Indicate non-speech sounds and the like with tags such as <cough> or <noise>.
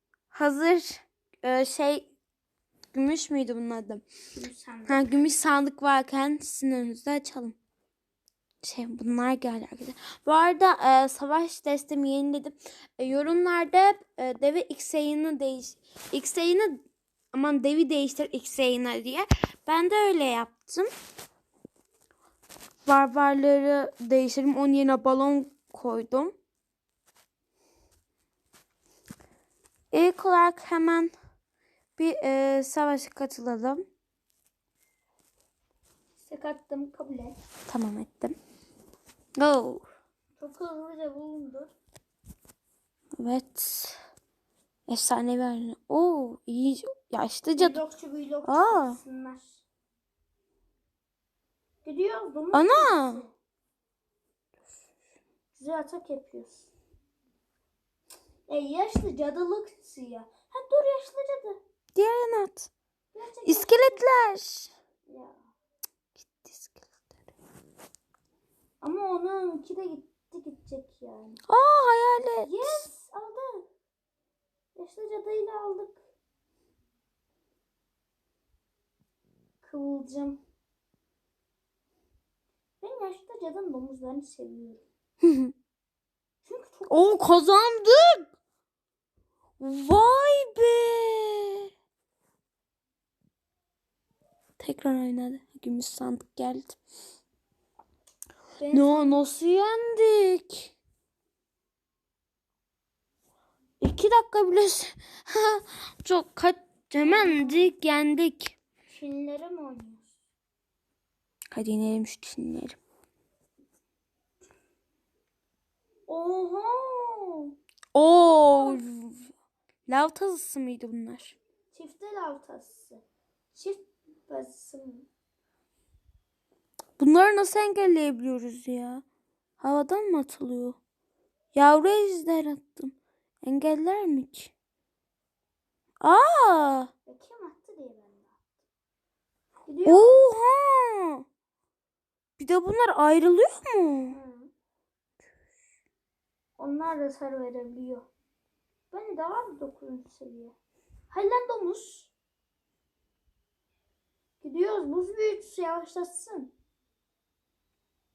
Hazır e, şey gümüş müydü bunun adı? Sen Ha, gümüş sandık varken sizin önünüzde açalım. Şey bunlar geldi arkadaşlar. Bu arada e, savaş destemi yeniledim. E, yorumlarda e, devi X yayını değiş X yayını aman devi değiştir X yayına diye. Ben de öyle yaptım. Barbarları değiştirdim. Onun yerine balon koydum. İlk olarak hemen bir e, savaşa katılalım. istek attım kabul et. Tamam ettim. Go. Çok hızlıca bulundu. Evet. Efsanevi arena. Oo iyi. Yaşlıca. Blokçu blokçu Aa. kapısınlar. Gidiyoruz domuz Ana. Güzel atak yapıyoruz. E yaşlı cadılık ya. Ha dur yaşlı cadı. Diğer yana at. Gerçekten. İskeletler. Ya. Gitti iskeletler. Ama onunki de gitti gidecek yani. Aa hayalet. Yes aldı. Yaşlı cadıyla aldık. Kıvılcım. Cadının domuzlarını seviyorum. <laughs> Çünkü çok Oo kazandık. Vay be. Tekrar oynadı. Gümüş sandık geldi. ben Ne nasıl yendik? İki dakika bile <laughs> çok kaç hemen dik yendik. Çinlere mi oynuyoruz? Hadi inelim şu dinleyelim. Oha! Oo, lav tazısı mıydı bunlar? Çifte lavtası. Çift bazısı mı? Bunları nasıl engelleyebiliyoruz ya? Havadan mı atılıyor? Yavru ejder attım. Engeller mi ki? Aa! Kim attı diye ben de. Oha! Bir de bunlar ayrılıyor mu? Hı. Onlar da sarı verebiliyor. Ben de var mı 9. seviye? Hayır lan domuz. Gidiyoruz. Buz büyücüsü yavaşlatsın.